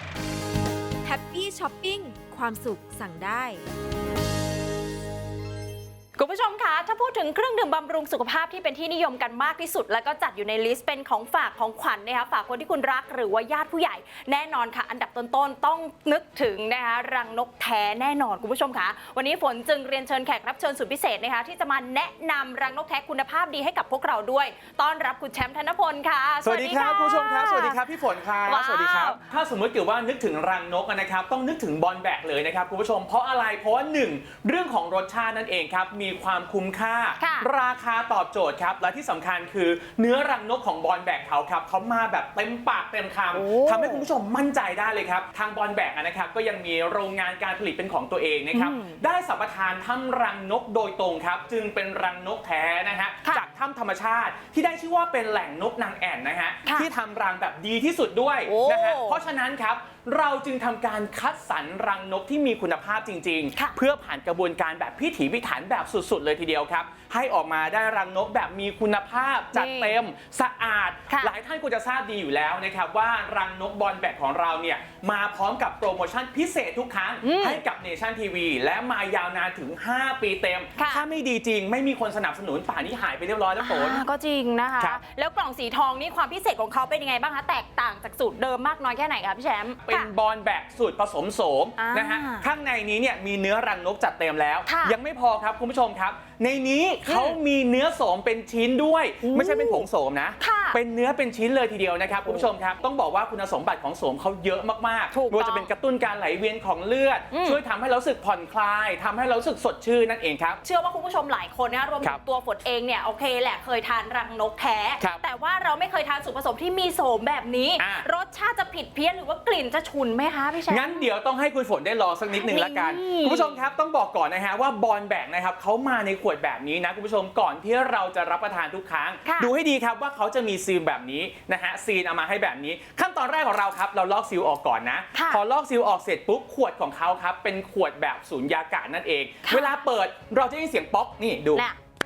แฮปปี้ช้อปปิ้ง ความสุขสั่งได้ คุณผู้ชมคะถ้าพูดถึงเครื่องดื่มบำรุงสุขภาพที่เป็นที่นิยมกันมากที่สุด แล้วก็จัดอยู่ในลิสต์เป็นของฝากของขวัญนะคะฝากคนที่คุณรักหรือว่าญาติผู้ใหญ่ แน่นอนค่ะ อันดับต้นๆต้องนึกถึงนะคะรังนกแท้แน่นอนคุณผู้ชมคะวันนี้ฝนจึงเรียนเชิญแขกรับเชิญสุดพิเศษนะคะที่จะมาแนะนำรังนกแท้คุณภาพดีให้กับพวกเราด้วย ต้อนรับคุณแชมป์ธนพลค่ะ สวัสดีครับคุณผู้ชมครับสวัสดีครับพี่ฝนครับว้าว สวัสดีครับ ถ้าสมมติเกิดว่านึกถึงรังนกนะครับ ต้องนึกถึงบอลแบกเลยนะครับคุณผู้ชมเพราะอะไรเพราะว่าหนึ่งเรื่องของรสชาตินั่นเองครับ มีความคุ้มค่า ค่ะราคาตอบโจทย์ครับ และที่สำคัญคือเนื้อรังนกของบอลแบกเขาครับเขามาแบบเต็มปากเต็มคโอ้ำทำให้คุณผู้ชมมั่นใจได้เลยครับ ทางบอลแบกนะครับก็ยังมีโรงงานการผลิตเป็นของตัวเองนะครับอืมได้สัมปทานถ้ำรังนกโดยตรงครับ จึงเป็นรังนกแท้นะฮะค่ะจากถ้ำธรรมชาติที่ได้ชื่อว่าเป็นแหล่งนกนางแอ่นนะฮะค่ะที่ทำรังแบบดีที่สุดด้วยโอ้ นะฮะเพราะฉะนั้นครับเราจึงทำการคัดสรรรังนกที่มีคุณภาพจริงค่ะๆเพื่อผ่านกระบวนการแบบพิถีพิถันแบบสุดๆ เลยทีเดียวครับ ให้ออกมาได้รังนกแบบมีคุณภาพจัดเต็มสะอาด ค่ะหลายท่านคงจะทราบดีอยู่แล้วนะครับว่ารังนกบอลแบกของเราเนี่ยมาพร้อมกับโปรโมชั่นพิเศษทุกครั้ง อืมให้กับเนชั่นทีวีและมายาวนานถึง 5 ปีเต็ม ค่ะ ถ้าไม่ดีจริง ไม่มีคนสนับสนุนป่านนี้หายไปเรียบร้อยแล้วฝน อ่าก็จริงนะคะ ครับ แล้วกล่องสีทองนี่ความพิเศษของเขาเป็นยังไงบ้างคะ แตกต่างจากสูตรเดิมมากน้อยแค่ไหนคะพี่แชมป์เป็นค่ะบอลแบกสูตรผสมโสมอ่านนะฮะข้างในนี้เนี่ยมีเนื้อรังนกจัดเต็มแล้วค่ะยังไม่พอครับคุณผู้ชมครับ ในนี้เขามีเนื้อโสมเป็นชิ้นด้วยอู้ไม่ใช่เป็นผงโสมนะ ค่ะเป็นเนื้อเป็นชิ้นเลยทีเดียวนะครับคุณผู้ชมครับ ต้องบอกว่าคุณสมบัติของโสมเขาเยอะมากถูกๆไม่ว่าจะเป็นกระตุ้นการไหลเวียนของเลือด อืม ช่วยทำให้เรารู้สึกผ่อนคลายทำให้เรารู้สึกสดชื่นนั่นเองครับ เชื่อว่าคุณผู้ชมหลายคนนะรวมคถึรังบตัวฝนเองเนี่ยโอเคแหละเคยทานรังนกแท้ ครับแต่ว่าเราไม่เคยทานส่วนผสมที่มีโสมแบบนี้ อะ รสชาติจะผิดเพี้ยนหรือว่ากลิ่นจะฉุนไหมคะพี่แชมป์ งั้นเดี๋ยวต้องให้คุณฝนได้ลองสักนิดหนึ่งละกัน นี่ คุณผู้ชมครับต้องบอกก่อนนะฮะว่าบอลแบกนะครับเขามาในขวดแบบนี้นะคุณผู้ชมก่อนที่เราจะรับประทานทุกครั้งค่ะดูให้ดีครับว่าเขาจะมีซีลแบบนี้นะฮะซีลเอามาให้แบบนี้ ขั้นตอนแรกของเราครับ เราลอกซีลออกก่อนนะค่ะพอลอกซีลออกเสร็จปุ๊บขวดของเขาครับเป็นขวดแบบสูญญากาศนั่นเองค่ะเวลาเปิดเราจะได้ยินเสียงป๊อกนี่ดูน่ะ